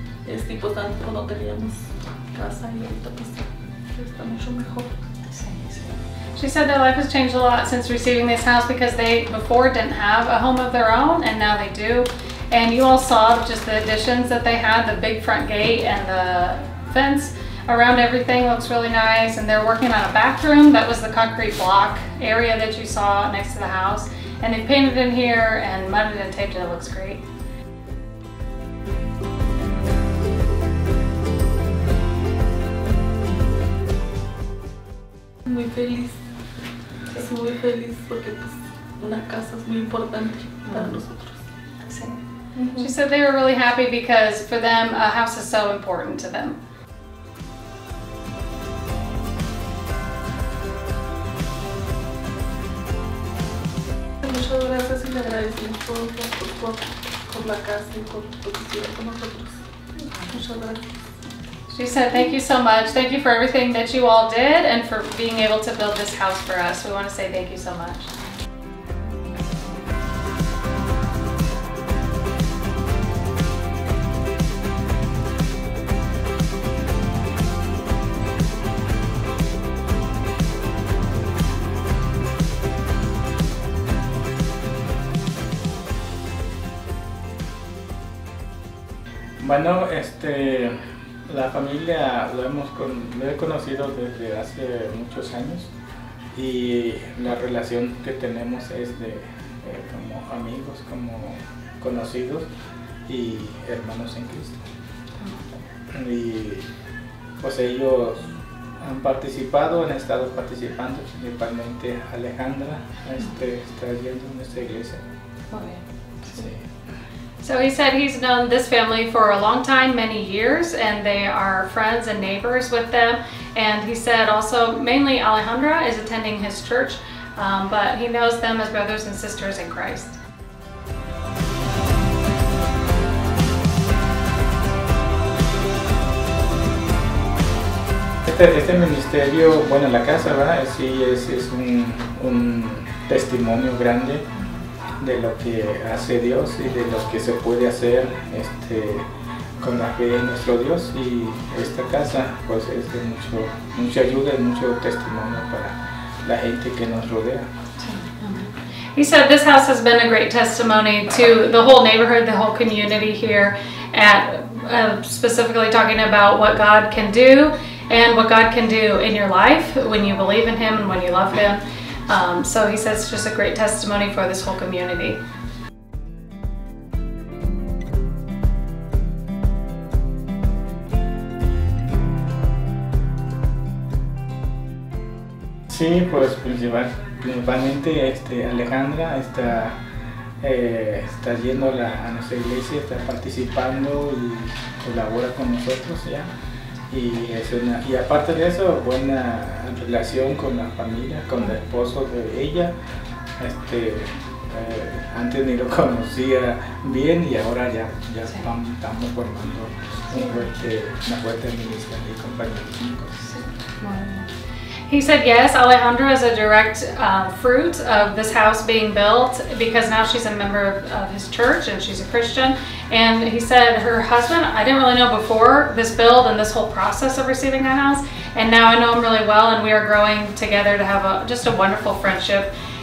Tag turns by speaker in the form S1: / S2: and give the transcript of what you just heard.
S1: Pues antes no teníamos casa y ahorita pues está mucho mejor.
S2: She said their life has changed a lot since receiving this house because they before didn't have a home of their own and now they do. And you all saw just the additions that they had, the big front gate and the fence around everything looks really nice. And they're working on a bathroom. That was the concrete block area that you saw next to the house. And they painted in here and mudded and taped it. It looks great.
S1: Muy feliz, es muy feliz porque pues una casa es muy importante para mm. nosotros.
S2: She said they were really happy because for them, a house is so important to them.
S1: Muchas gracias y le agradecemos todos nosotros por, por la casa y por con nosotros. Muchas gracias.
S2: She said, Thank you so much. Thank you for everything that you all did and for being able to build this house for us. We want to say thank you so much.
S3: Bueno, este, la familia lo hemos con, lo he conocido desde hace muchos años y la relación que tenemos es de eh, como amigos, como conocidos y hermanos en Cristo. Y pues ellos han participado, han estado participando, principalmente Alejandra, este, está yendo en nuestra iglesia. Sí.
S2: So he said he's known this family for a long time, many years, and they are friends and neighbors with them. And he said also mainly Alejandra is attending his church, um, but he knows them as brothers and sisters in Christ.
S3: Este, este ministerio, bueno, la casa, ¿verdad? Sí, es, es un, un testimonio grande de lo que hace Dios y de lo que se puede hacer este, con la fe en nuestro Dios y esta casa pues es de mucho, mucha ayuda y mucho testimonio para la gente que nos rodea.
S2: He said this house has been a great testimony to the whole neighborhood, the whole community here, at uh, specifically talking about what God can do and what God can do in your life when you believe in Him and when you love Him. Um, so he says it's just a great testimony for this whole community.
S3: Sí, pues principal, principalmente este, Alejandra está, eh, está yendo la, a nuestra iglesia, está participando y colabora con nosotros ya. Y, es una, y aparte de eso, buena relación con la familia, con el esposo de ella. Este, eh, antes ni lo conocía bien y ahora ya, ya estamos, estamos formando un fuerte, una fuerte amistad y compañerismo.
S2: He said yes, Alejandra is a direct uh, fruit of this house being built because now she's a member of, of, his church and she's a Christian. And he said her husband, I didn't really know before this build and this whole process of receiving that house. And now I know him really well and we are growing together to have a, just a wonderful friendship.